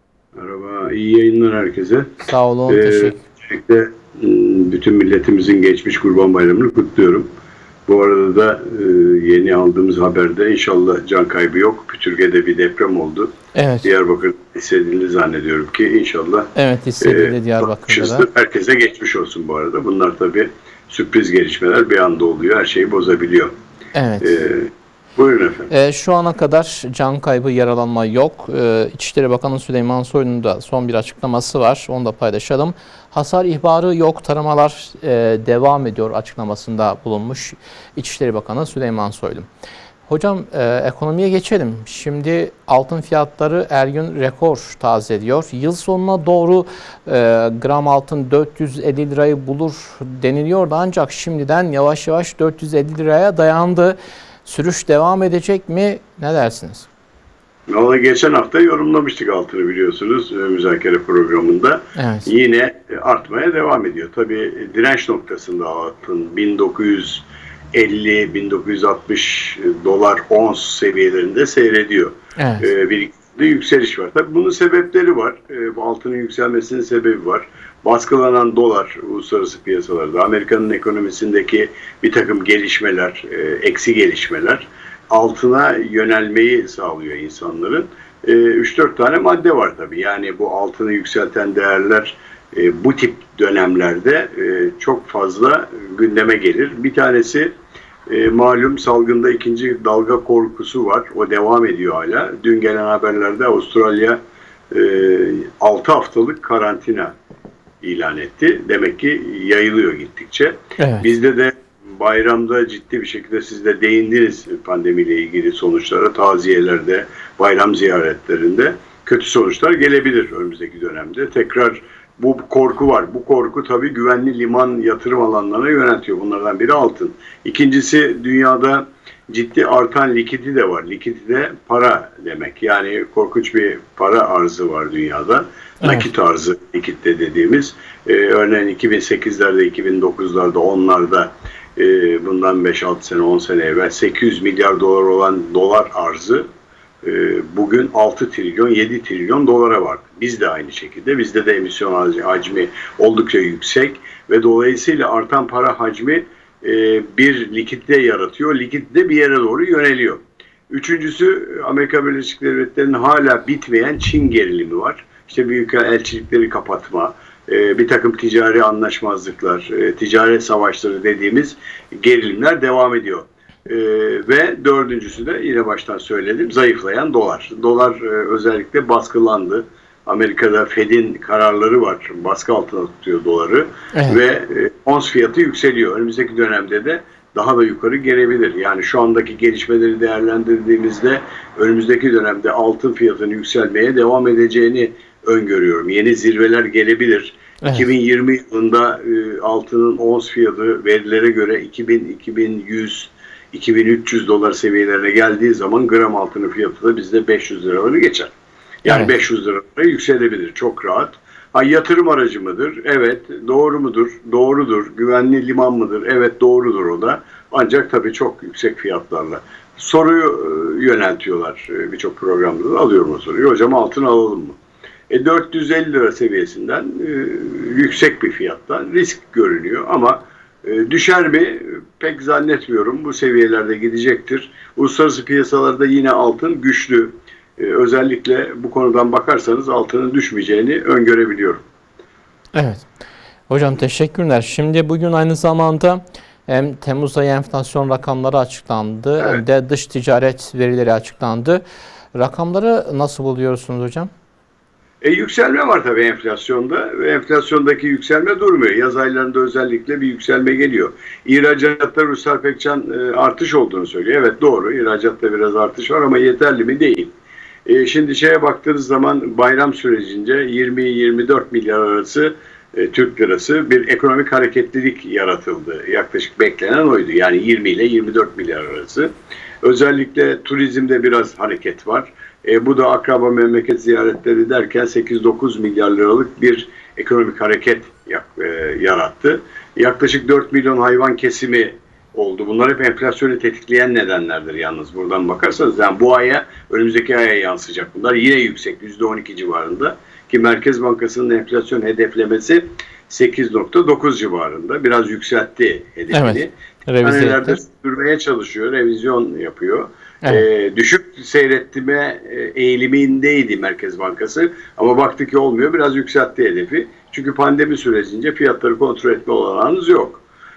Merhaba, iyi yayınlar herkese. Sağ olun, Ee, teşekkür Öncelikle m, bütün milletimizin geçmiş Kurban Bayramı'nı kutluyorum. Bu arada da e, yeni aldığımız haberde inşallah can kaybı yok. Pütürge'de bir deprem oldu. Evet, Diyarbakır hissedildiğini zannediyorum ki inşallah evet hissedildi e, Diyarbakır'da da. herkese geçmiş olsun bu arada. Bunlar tabii sürpriz gelişmeler bir anda oluyor. Her şeyi bozabiliyor. Evet. E, buyurun efendim. Ee, şu ana kadar can kaybı, yaralanma yok. Ee, İçişleri Bakanı Süleyman Soylu'nun da son bir açıklaması var. Onu da paylaşalım. Hasar ihbarı yok, taramalar e, devam ediyor açıklamasında bulunmuş İçişleri Bakanı Süleyman Soylu. Hocam e, ekonomiye geçelim. Şimdi altın fiyatları her gün rekor tazeliyor. Yıl sonuna doğru e, gram altın 450 lirayı bulur deniliyordu ancak şimdiden yavaş yavaş 450 liraya dayandı. Sürüş devam edecek mi? Ne dersiniz? Valla geçen hafta yorumlamıştık altını biliyorsunuz e, müzakere programında. Evet. Yine e, artmaya devam ediyor. Tabii direnç noktasında altın 1950-1960 dolar ons seviyelerinde seyrediyor. Evet. Ee, bir de yükseliş var. Tabii bunun sebepleri var. Ee, bu altının yükselmesinin sebebi var. Baskılanan dolar uluslararası piyasalarda, Amerika'nın ekonomisindeki bir takım gelişmeler, e, eksi gelişmeler altına yönelmeyi sağlıyor insanların. E, 3-4 tane madde var tabii. Yani bu altını yükselten değerler e, bu tip dönemlerde e, çok fazla gündeme gelir. Bir tanesi e, malum salgında ikinci dalga korkusu var. O devam ediyor hala. Dün gelen haberlerde Avustralya e, 6 haftalık karantina ilan etti. Demek ki yayılıyor gittikçe. Evet. Bizde de bayramda ciddi bir şekilde siz de değindiniz pandemiyle ilgili sonuçlara, taziyelerde, bayram ziyaretlerinde kötü sonuçlar gelebilir önümüzdeki dönemde. Tekrar bu korku var. Bu korku tabii güvenli liman yatırım alanlarına yöneltiyor. Bunlardan biri altın. İkincisi dünyada ciddi artan likidi de var. Likidi de para demek. Yani korkunç bir para arzı var dünyada. Evet. Nakit arzı likitte dediğimiz. Ee, örneğin 2008'lerde, 2009'larda, 10'larda e, bundan 5-6 sene, 10 sene evvel 800 milyar dolar olan dolar arzı bugün 6 trilyon, 7 trilyon dolara var. Biz de aynı şekilde. Bizde de emisyon hacmi- oldukça yüksek ve dolayısıyla artan para hacmi e, bir likitte yaratıyor. Likit de bir yere doğru yöneliyor. Üçüncüsü Amerika Birleşik Devletleri'nin hala bitmeyen Çin gerilimi var. İşte büyük elçilikleri kapatma, e, bir takım ticari anlaşmazlıklar, e, ticaret savaşları dediğimiz gerilimler devam ediyor. E, ve dördüncüsü de yine baştan söyledim zayıflayan dolar. Dolar e, özellikle baskılandı. Amerika'da Fed'in kararları var. Baskı altına tutuyor doları. Evet. Ve e, ons fiyatı yükseliyor. Önümüzdeki dönemde de daha da yukarı gelebilir. Yani şu andaki gelişmeleri değerlendirdiğimizde önümüzdeki dönemde altın fiyatının yükselmeye devam edeceğini öngörüyorum. Yeni zirveler gelebilir. Evet. 2020 yılında e, altının ons fiyatı verilere göre 2000, 2100, 2300 dolar seviyelerine geldiği zaman gram altının fiyatı da bizde 500 liraları geçer. Yani Evet. 500 liralara yükselebilir çok rahat. Ha, yatırım aracı mıdır? Evet. Doğru mudur? Doğrudur. Güvenli liman mıdır? Evet doğrudur o da. Ancak tabii çok yüksek fiyatlarla. Soruyu e, yöneltiyorlar e, birçok programda da alıyorum o soruyu. Hocam altın alalım mı? E, 450 lira seviyesinden e, yüksek bir fiyattan risk görünüyor ama e, düşer mi? Pek zannetmiyorum. Bu seviyelerde gidecektir. Uluslararası piyasalarda yine altın güçlü. E, özellikle bu konudan bakarsanız altının düşmeyeceğini öngörebiliyorum. Evet. Hocam teşekkürler. Şimdi bugün aynı zamanda hem Temmuz ayı enflasyon rakamları açıklandı hem Evet. de dış ticaret verileri açıklandı. Rakamları nasıl buluyorsunuz hocam? E, yükselme var tabii enflasyonda ve enflasyondaki yükselme durmuyor. Yaz aylarında özellikle bir yükselme geliyor. İhracatta Ruslar Pekcan e, artış olduğunu söylüyor. Evet doğru ihracatta biraz artış var ama yeterli mi? Değil. E, şimdi şeye baktığınız zaman bayram sürecince 20-24 milyar arası e, Türk lirası bir ekonomik hareketlilik yaratıldı. Yaklaşık beklenen oydu. Yani 20 ile 24 milyar arası. Özellikle turizmde biraz hareket var. E, bu da akraba memleket ziyaretleri derken 8-9 milyar liralık bir ekonomik hareket yak- e, yarattı. Yaklaşık 4 milyon hayvan kesimi oldu. Bunlar hep enflasyonu tetikleyen nedenlerdir yalnız buradan bakarsanız. Yani bu aya önümüzdeki aya yansıyacak bunlar. Yine yüksek %12 civarında ki Merkez Bankası'nın enflasyon hedeflemesi 8.9 civarında. Biraz yükseltti hedefini. Evet, revize sürmeye çalışıyor, revizyon yapıyor. Evet. Ee, düşük seyretme e, eğilimindeydi Merkez Bankası ama baktı ki olmuyor biraz yükseltti hedefi. Çünkü pandemi sürecince fiyatları kontrol etme olanağınız yok.